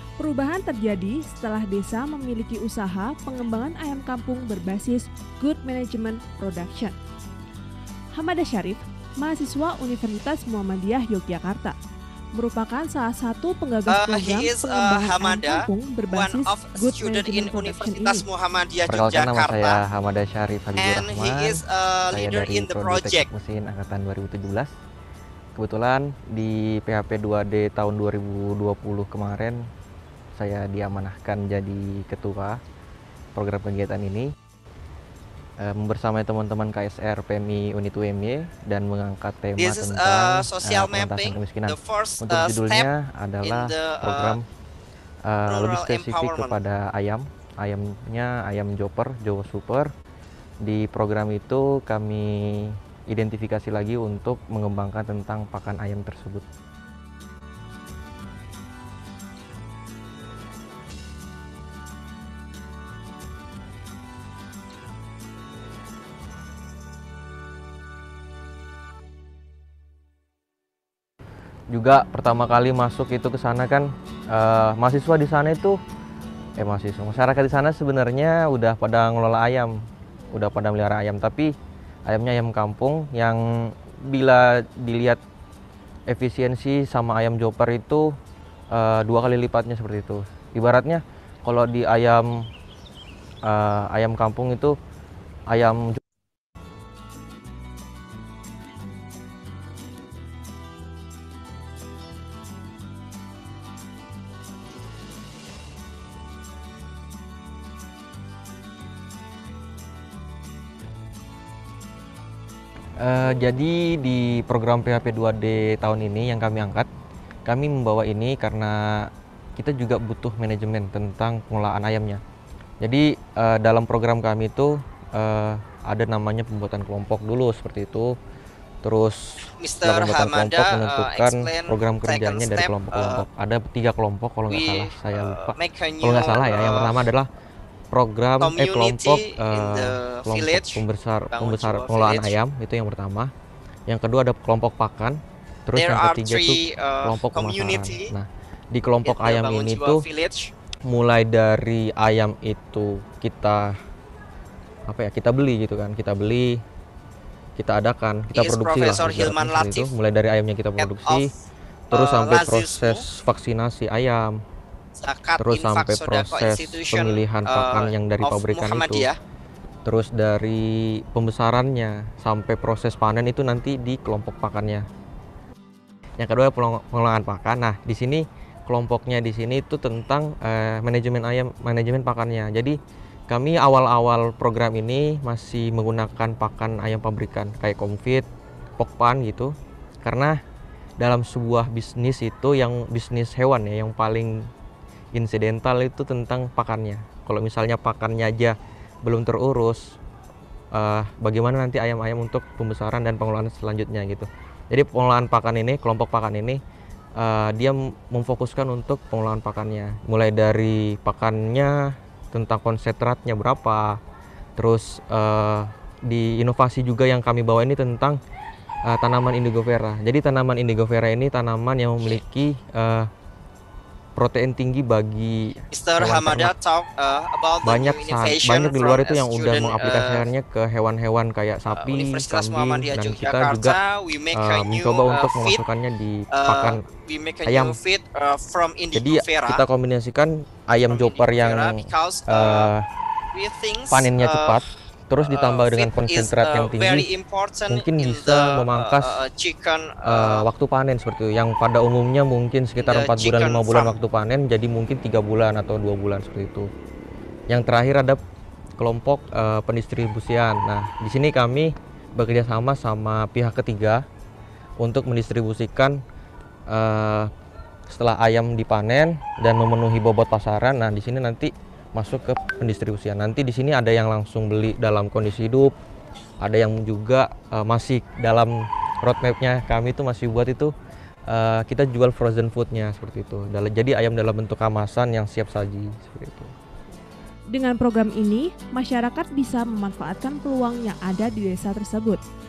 Perubahan terjadi setelah desa memiliki usaha pengembangan ayam kampung berbasis good management production. Hamada Syarif, mahasiswa Universitas Muhammadiyah Yogyakarta, merupakan salah satu penggagas Uh, program he is uh, Hamada, kampung one berbasis of good student in Universitas ini. Muhammadiyah Perkenalkan nama saya Yogyakarta. Hamada Syarif Habibur And he Rahman. is a Saya leader dari in the project. Mesin angkatan 2017. Kebetulan di PHP 2D tahun 2020 kemarin saya diamanahkan jadi ketua program kegiatan ini eh, membersamai teman-teman KSR PMI Unit UMY dan mengangkat tema This is tentang uh, social eh, pengentasan mapping, kemiskinan. the first Untuk uh, judulnya step adalah the, uh, program uh, lebih spesifik kepada ayam. Ayamnya ayam Joper, Jawa Super. Di program itu kami identifikasi lagi untuk mengembangkan tentang pakan ayam tersebut. Juga pertama kali masuk itu ke sana kan eh, mahasiswa di sana itu eh mahasiswa masyarakat di sana sebenarnya udah pada ngelola ayam udah pada melihara ayam. Tapi ayamnya ayam kampung yang bila dilihat efisiensi sama ayam joper itu eh, dua kali lipatnya seperti itu. Ibaratnya kalau di ayam eh, ayam kampung itu ayam Eh, jadi di program PHP 2D tahun ini yang kami angkat, kami membawa ini karena kita juga butuh manajemen tentang pengelolaan ayamnya. Jadi eh, dalam program kami itu eh, ada namanya pembuatan kelompok dulu seperti itu. terus Mr. kelompok Hamada uh, menentukan explain program kerjanya dari kelompok-kelompok. uh, Ada tiga kelompok kalau nggak salah, saya uh, lupa. Kalau nggak salah ya, yang uh, pertama adalah program eh kelompok eh, the kelompok village, pembesar pembesar pengelolaan Village. ayam itu yang pertama. Yang kedua ada kelompok pakan. Terus There yang ketiga itu uh, kelompok pemasaran. Nah, di kelompok ayam ini tuh village. mulai dari ayam itu kita apa ya kita beli gitu kan kita beli kita adakan kita He produksi lah Hilman itu mulai dari ayamnya kita produksi terus uh, sampai proses vaksinasi ayam Zakat terus Infak sampai proses pemilihan pakan uh, yang dari pabrikan itu. Terus dari pembesarannya sampai proses panen itu nanti di kelompok pakannya. Yang kedua pengelolaan pakan. Nah di sini kelompoknya di sini itu tentang eh, manajemen ayam manajemen pakannya. Jadi kami awal-awal program ini masih menggunakan pakan ayam pabrikan kayak Comfit, Pokpan gitu. Karena dalam sebuah bisnis itu yang bisnis hewan ya yang paling insidental itu tentang pakannya. Kalau misalnya pakannya aja belum terurus eh, bagaimana nanti ayam-ayam untuk pembesaran dan pengelolaan selanjutnya gitu. Jadi pengelolaan pakan ini kelompok pakan ini eh, dia memfokuskan untuk pengelolaan pakannya. Mulai dari pakannya tentang konsentratnya berapa terus eh, di inovasi juga yang kami bawa ini tentang eh, tanaman indigofera jadi tanaman indigofera ini tanaman yang memiliki eh, protein tinggi bagi Mr. Hamada talk uh, about banyak saat, banyak di luar itu yang student, udah mengaplikasikannya uh, ke hewan-hewan kayak sapi, uh, kambing dan kita juga uh, mencoba untuk memasukkannya di pakan ayam. Feed, uh, from Jadi kita kombinasikan ayam joper yang uh, panennya cepat terus ditambah uh, dengan feed is, konsentrat uh, yang tinggi, mungkin in bisa memangkas, uh, waktu panen seperti itu. Yang pada umumnya mungkin sekitar the empat bulan chicken lima bulan farm. waktu panen, jadi mungkin tiga bulan atau dua bulan seperti itu. Yang terakhir ada kelompok pendistribusian. Nah, di sini kami bekerja sama sama pihak ketiga untuk mendistribusikan setelah ayam dipanen dan memenuhi bobot pasaran. Nah, di sini nanti masuk ke pendistribusian. Nanti di sini ada yang langsung beli dalam kondisi hidup, ada yang juga eh, masih dalam roadmapnya kami itu masih buat itu eh, kita jual frozen foodnya seperti itu. Jadi ayam dalam bentuk kemasan yang siap saji seperti itu. Dengan program ini, masyarakat bisa memanfaatkan peluang yang ada di desa tersebut.